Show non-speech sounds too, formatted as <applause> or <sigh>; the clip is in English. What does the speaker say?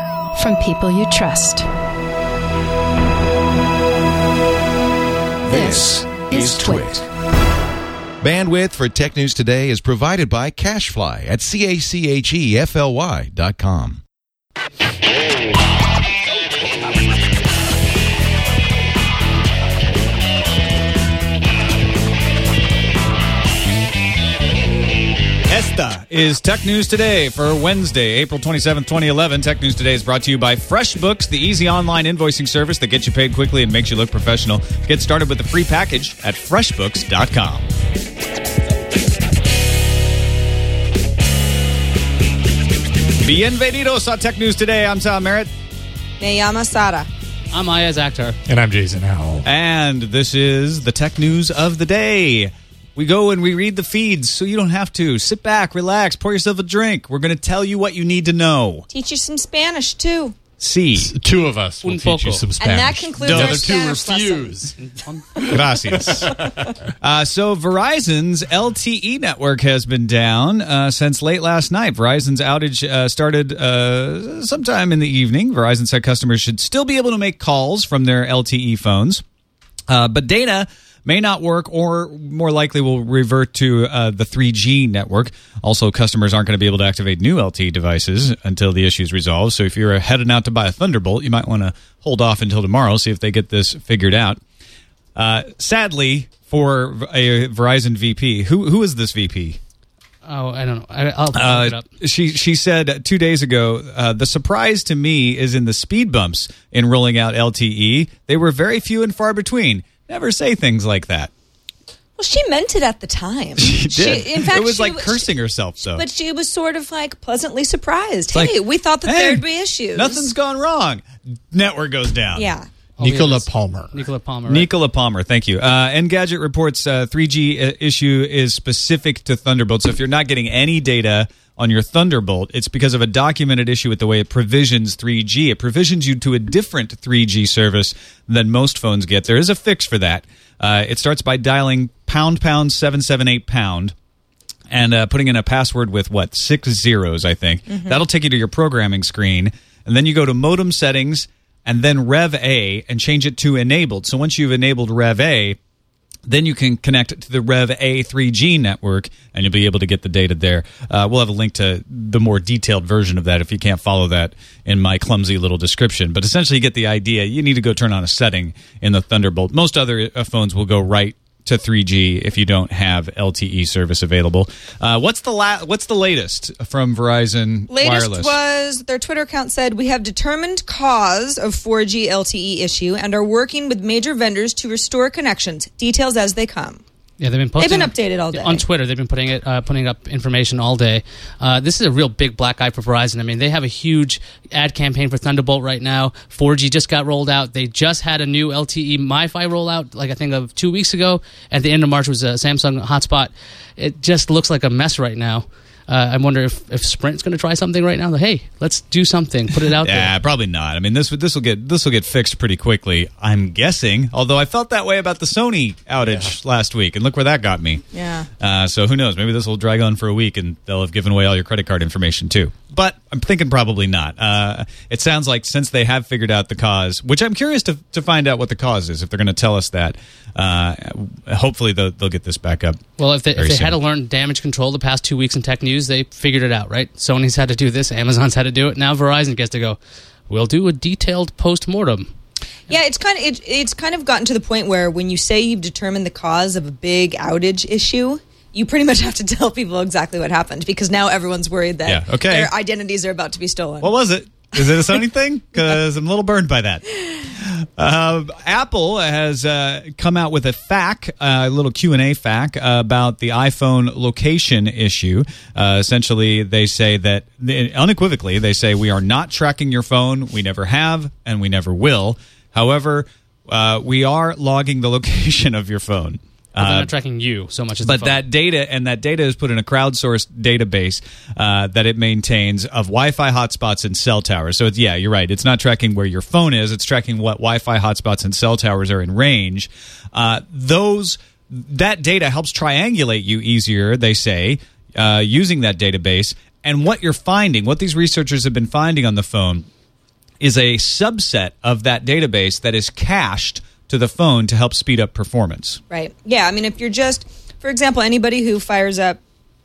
From people you trust. This is Twit. Bandwidth for Tech News Today is provided by CacheFly at C-A-C-H-E-F-L-Y dot com. Esta is Tech News Today for Wednesday, April 27th, 2011. Tech News Today is brought to you by FreshBooks, the easy online invoicing service that gets you paid quickly and makes you look professional. Get started with a free package at freshbooks.com. Bienvenidos a Tech News Today. I'm Tom Merritt. Me llama Sara. I'm Iyaz Akhtar. And I'm Jason Howell. And this is the tech news of the day. We go and we read the feeds so you don't have to. Sit back, relax, pour yourself a drink. We're going to tell you what you need to know. Teach you some Spanish too. See. Two of us will Un teach you poco. some Spanish. And that concludes the our other two Spanish refuse. <laughs> Gracias. uh, so Verizon's LTE network has been down uh, since late last night. Verizon's outage uh, started uh, sometime in the evening. Verizon said customers should still be able to make calls from their LTE phones, uh, but data may not work or more likely will revert to uh, the 3G network. Also, customers aren't going to be able to activate new LTE devices until the issue is resolved. So if you're heading out to buy a Thunderbolt, you might want to hold off until tomorrow, see if they get this figured out. Uh, sadly, for a Verizon VP, who who is this VP? Oh, I don't know. I, I'll look it Uh, up. she she said two days ago. Uh, the surprise to me is in the speed bumps in rolling out LTE. They were very few and far between. Never say things like that. Well, she meant it at the time. She did. in fact, it was she like was- cursing herself. though. But she was sort of like pleasantly surprised. Like, hey, we thought that hey, there'd be issues. Nothing's gone wrong. Network goes down. Yeah. Oh, Nicola this- Palmer. Nicola Palmer. right? Nicola Palmer, thank you. Uh, Engadget reports uh, 3G issue is specific to Thunderbolt. So if you're not getting any data on your Thunderbolt, it's because of a documented issue with the way it provisions 3G. It provisions you to a different 3G service than most phones get. There is a fix for that. Uh, it starts by dialing pound pound seven seven eight pound and uh, putting in a password with what six zeros i think that'll take you to your programming screen and then you go to modem settings and then rev a and change it to enabled so once you've enabled rev a then you can connect it to the rev a 3g network and you'll be able to get the data there. Uh, we'll have a link to the more detailed version of that if you can't follow that in my clumsy little description. But essentially you get the idea. You need to go turn on a setting in the thunderbolt. Most other uh, phones will go right to 3G if you don't have LTE service available. Uh, what's the la- What's the latest from Verizon Latest Wireless? was their Twitter account said we have determined cause of 4G LTE issue and are working with major vendors to restore connections. Details as they come. Yeah, they've been posting. been updated all day. on Twitter. They've been putting it, uh, putting up information all day. Uh, this is a real big black eye for Verizon. I mean, they have a huge ad campaign for Thunderbolt right now. 4G just got rolled out. They just had a new LTE MiFi rollout, like I think of two weeks ago. At the end of March was a Samsung hotspot. It just looks like a mess right now. Uh, I wonder if, if Sprint's going to try something right now. Like, hey, let's do something. Put it out Yeah, there. Yeah, probably not. I mean, this this will get this will get fixed pretty quickly. I'm guessing. Although I felt that way about the Sony outage last week, and look where that got me. Yeah. Uh, so who knows? Maybe this will drag on for a week, and they'll have given away all your credit card information too. But I'm thinking probably not. Uh, it sounds like since they have figured out the cause, which I'm curious to to find out what the cause is. If they're going to tell us that, uh, hopefully they'll, they'll get this back up. Well, if they, if they had to learn damage control the past two weeks in tech news, they figured it out, right? Sony's had to do this, Amazon's had to do it. Now Verizon gets to go. We'll do a detailed post mortem. Yeah, it's kind of it, it's kind of gotten to the point where when you say you've determined the cause of a big outage issue, you pretty much have to tell people exactly what happened because now everyone's worried that Yeah, okay. their identities are about to be stolen. What was it? Is it a Sony <laughs> thing? Because I'm a little burned by that. Uh, Apple has uh, come out with a FAQ, uh, a little Q and A FAQ about the iPhone location issue. Uh, essentially, they say that unequivocally, they say we are not tracking your phone. We never have, and we never will. However, uh, we are logging the location of your phone. But they're Uh, not tracking you so much as but that data and that data is put in a crowdsourced database uh, that it maintains of Wi-Fi hotspots and cell towers. So it's, yeah, you're right. It's not tracking where your phone is. It's tracking what Wi-Fi hotspots and cell towers are in range. Uh, those that data helps triangulate you easier. They say uh, using that database. And what you're finding, what these researchers have been finding on the phone, is a subset of that database that is cached to the phone to help speed up performance. Right. Yeah. I mean, if you're just, for example, anybody who fires up,